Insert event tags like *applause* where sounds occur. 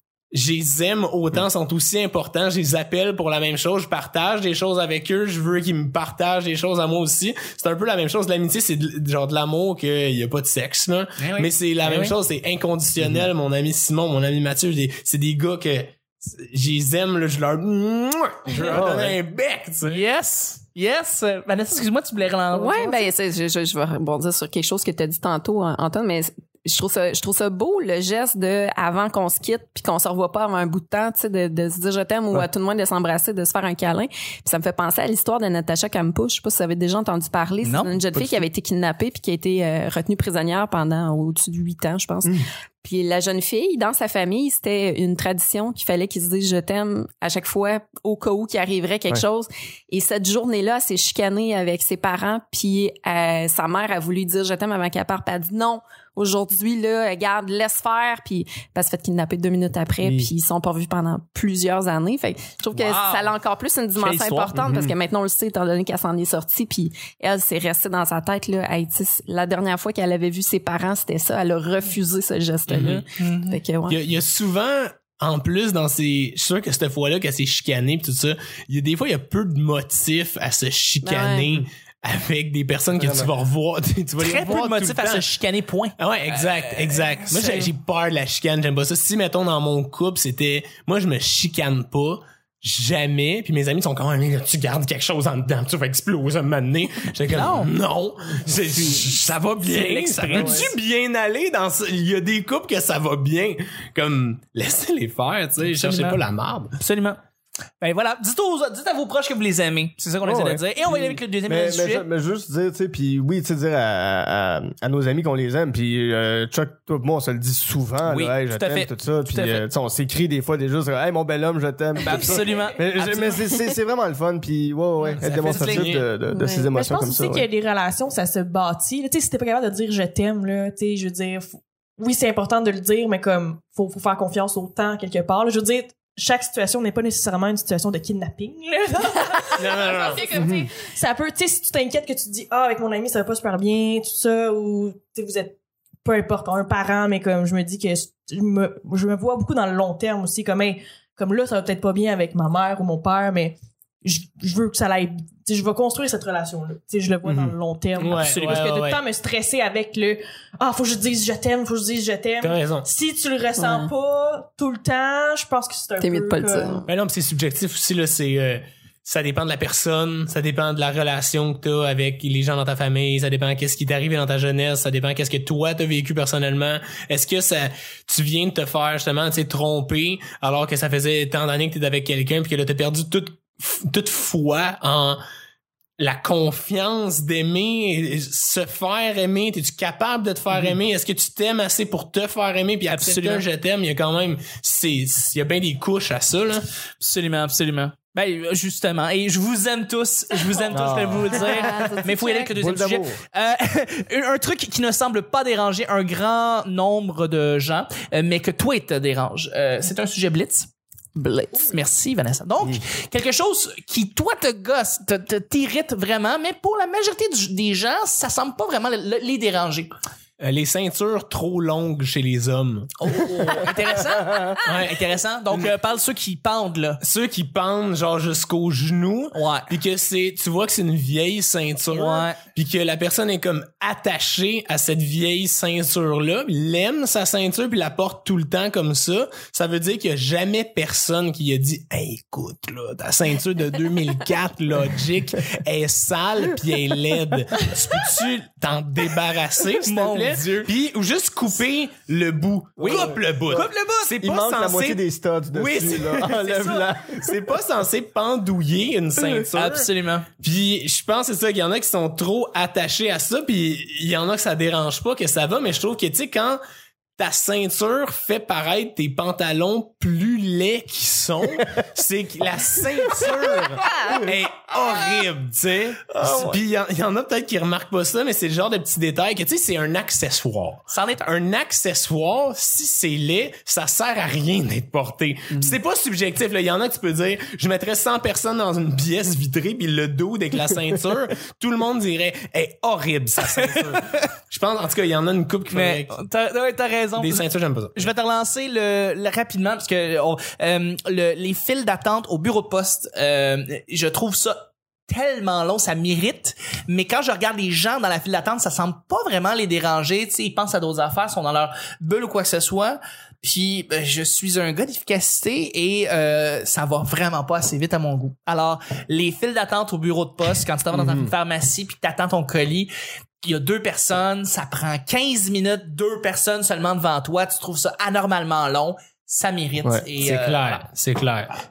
je les aime autant, sont aussi importants, je les appelle pour la même chose, je partage des choses avec eux, je veux qu'ils me partagent des choses à moi aussi. C'est un peu la même chose, l'amitié c'est de- genre de l'amour qu'il y a pas de sexe là. Eh oui. Mais c'est la Eh même oui. chose, c'est inconditionnel, mon ami Simon, mon ami Mathieu, des- c'est des gars que je les aime, là, je leur je leur Ah, donne ouais. un bec, tu sais. Yes! Yes! Euh, Vanessa, excuse-moi, tu voulais relancer. Ouais, ben c'est- je, je, je vais rebondir sur quelque chose que tu as dit tantôt, hein, Antoine, mais c'est- je trouve ça, je trouve ça beau le geste de avant qu'on se quitte puis qu'on se revoit pas avant un bout de temps, tu sais, de, de se dire je t'aime ou à tout le moins de s'embrasser, de se faire un câlin. Puis ça me fait penser à l'histoire de Natacha Kampusch. Je sais pas si vous avez déjà entendu parler. C'est Non, une jeune pas fille du qui avait été kidnappée puis qui a été euh, retenue prisonnière pendant au-dessus de huit ans, je pense. Mm. Puis la jeune fille, dans sa famille, c'était une tradition qu'il fallait qu'il se dise je t'aime à chaque fois au cas où qu'il arriverait quelque Ouais. chose. Et cette journée-là, elle s'est chicanée avec ses parents, puis euh, sa mère a voulu lui dire je t'aime avant qu'elle parte. Elle a dit non. Aujourd'hui, là, garde, laisse faire. Puis, parce qu'elle se fait kidnapper deux minutes après, Oui. puis ils sont pas revus pendant plusieurs années. Fait que je trouve que Wow. ça a encore plus une dimension histoire. importante parce que maintenant, on le sait, étant donné qu'elle s'en est sortie, puis elle s'est restée dans sa tête. Là, Hey, tu sais, la dernière fois qu'elle avait vu ses parents, c'était ça. Elle a refusé ce geste-là. Mhm. Fait que, ouais. Il y a- il y, a souvent, en plus, dans ces. Je suis sûr que cette fois-là, qu'elle s'est chicanée pis tout ça, il y a des fois, il y a peu de motifs à se chicaner avec des personnes que tu vas revoir. *laughs* tu vas les Très peu de revoir tout motifs le à temps. se chicaner, point. Ah ouais, exact, exact. Moi, j'ai c'est- j'ai peur de la chicane, j'aime pas ça. Si, mettons, dans mon couple, c'était, moi, je me chicane pas, jamais, puis mes amis sont quand même, tu gardes quelque chose en dedans, tu vas exploser un moment donné. J'étais comme, Non. non, c'est- ça va bien, ça l'expérience. peut-tu bien aller dans ce- il y a des couples que ça va bien. Comme, laissez-les faire, tu sais, cherchez Absolument. pas la marde. Absolument. Ben voilà, dites, aux- dites à vos proches que vous les aimez. C'est ça qu'on Oh, Ouais, essaie ouais. de dire. Et on va y aller avec le deuxième Mais, mais, sujet. ju- mais juste dire, tu sais, puis oui, tu sais, dire à, à, à nos amis qu'on les aime, puis euh, Chuck, toi, pis moi, on se le dit souvent, Oui, là, hey, je tout à fait. t'aime, tout ça, puis à fait. euh, tu sais, on s'écrit des fois déjà, c'est, hey, mon bel homme, je t'aime. Ben tout ça. absolument. Mais, je- Absolument. mais c'est- c'est c'est vraiment le fun, puis ouais, ouais, Ça fait être démonstratif cligner. de, de, de Ouais. ses Mais je émotions pense comme aussi ça. qu'il y a des relations, ça se bâtit. là. Tu sais, si t'es pas capable de dire je t'aime, là, tu sais, je veux dire, faut- oui, c'est important de le dire, mais comme, faut, faut faire confiance au temps quelque part. là. Je veux dire, chaque situation n'est pas nécessairement une situation de kidnapping, là. Non, non, non. ça peut, tu sais, si tu t'inquiètes que tu te dis, ah, avec mon ami, ça va pas super bien, tout ça, ou, tu sais, vous êtes, peu importe, un parent, mais comme, je me dis que je me, je me vois beaucoup dans le long terme aussi, comme, hey, comme là, ça va peut-être pas bien avec ma mère ou mon père, mais je, je veux que ça l'aille, tu sais, je veux construire cette relation-là. Tu sais, je le vois dans le long terme. Mhm. Ouais, Absolument. ouais, parce que de ouais, temps me stresser avec le, ah, faut que je dise je t'aime, faut que je dise je T'as t'aime. raison. Si tu le ressens Ouais. pas tout le temps, je pense que c'est un peu. T'es mieux de pas le comme- dire. Ben non, pis c'est subjectif aussi, là, c'est. euh, ça dépend de la personne, ça dépend de la relation que t'as avec les gens dans ta famille, ça dépend qu'est-ce qui t'est arrivé dans ta jeunesse, ça dépend qu'est-ce que toi t'as vécu personnellement. Est-ce que ça, tu viens de te faire justement, tu sais, tromper alors que ça faisait tant d'années que t'étais avec quelqu'un puis que là t'as perdu toute f- toute foi en la confiance d'aimer, euh, se faire aimer, es-tu capable de te faire aimer? Est-ce que tu t'aimes assez pour te faire aimer? Puis absolument, Absolument. je t'aime, il y a quand même, c'est, il y a bien des couches à ça, là. Absolument, absolument. Ben, euh, justement. Et je vous aime tous. Je vous aime tous, je vais vous le dire. Mais il faut y aller avec le deuxième Boule sujet. d'amour. Euh, *laughs* un un truc qui ne semble pas déranger un grand nombre de gens, euh, mais que toi, il te dérange. Euh, c'est un sujet blitz. Blitz. Merci, Vanessa. Donc, quelque chose qui, toi, te gosse, te- te- t'irrite vraiment, mais pour la majorité du- des gens, ça semble pas vraiment le- le- les déranger. Euh, les ceintures trop longues chez les hommes. Oh, intéressant. Ouais. intéressant. Mm. Donc, euh, parle ceux qui pendent, là. Ceux qui pendent genre jusqu'aux genoux. Ouais. Puis que c'est, tu vois que c'est une vieille ceinture. Ouais. Puis que la personne est comme attachée à cette vieille ceinture-là. L'aime sa ceinture puis la porte tout le temps comme ça. Ça veut dire qu'il y a jamais personne qui a dit, hey, écoute, là, ta ceinture *laughs* de 2004 Logic elle est sale puis elle est laide. Tu peux-tu t'en débarrasser, s'il te Mon plaît? Dieu. Puis, ou juste couper le bout. Coupe le bout. Coupe le bout. C'est Il pas manque la censé- moitié des studs dessus, Oui, *laughs* c'est- là. c'est Enlève-la. ça. C'est pas censé pendouiller une ceinture. Absolument. Puis je pense c'est ça qu'il y en a qui sont trop attachés à ça puis il y en a que ça dérange pas que ça va mais je trouve que tu sais quand ta ceinture fait paraître tes pantalons plus laids qu'ils sont, c'est que *laughs* la ceinture est horrible, tu sais. Puis il y en- il y, en a peut-être qui remarquent pas ça mais c'est le genre de petit détail que tu sais c'est un accessoire Ça en est un. un accessoire, si c'est laid, ça sert à rien d'être porté. Puis C'est pas subjectif. là. Il y en a que tu peux dire, je mettrais 100 personnes dans une pièce vitrée, puis le dos avec la ceinture, tout le monde dirait, est horrible sa ceinture. je pense, en tout cas, il y en a une coupe qui Mais ferait- t'as ouais, t'as raison. Des ceintures, j'aime pas ça. Je vais te relancer le, le- rapidement parce que on- euh, le- les files d'attente au bureau de poste, euh, je trouve ça tellement long, ça mérite. Mais quand je regarde les gens dans la file d'attente, ça semble pas vraiment les déranger. Tu sais, ils pensent à d'autres affaires, sont dans leur bulle ou quoi que ce soit. Puis ben, je suis un gars d'efficacité et euh, ça va vraiment pas assez vite à mon goût. Alors les files d'attente au bureau de poste, quand tu t'en vas dans ta pharmacie puis que t'attends ton colis, il y a deux personnes, ça prend 15 minutes, deux personnes seulement devant toi, tu trouves ça anormalement long, ça mérite. Ouais, Et, C'est euh, clair, c'est clair.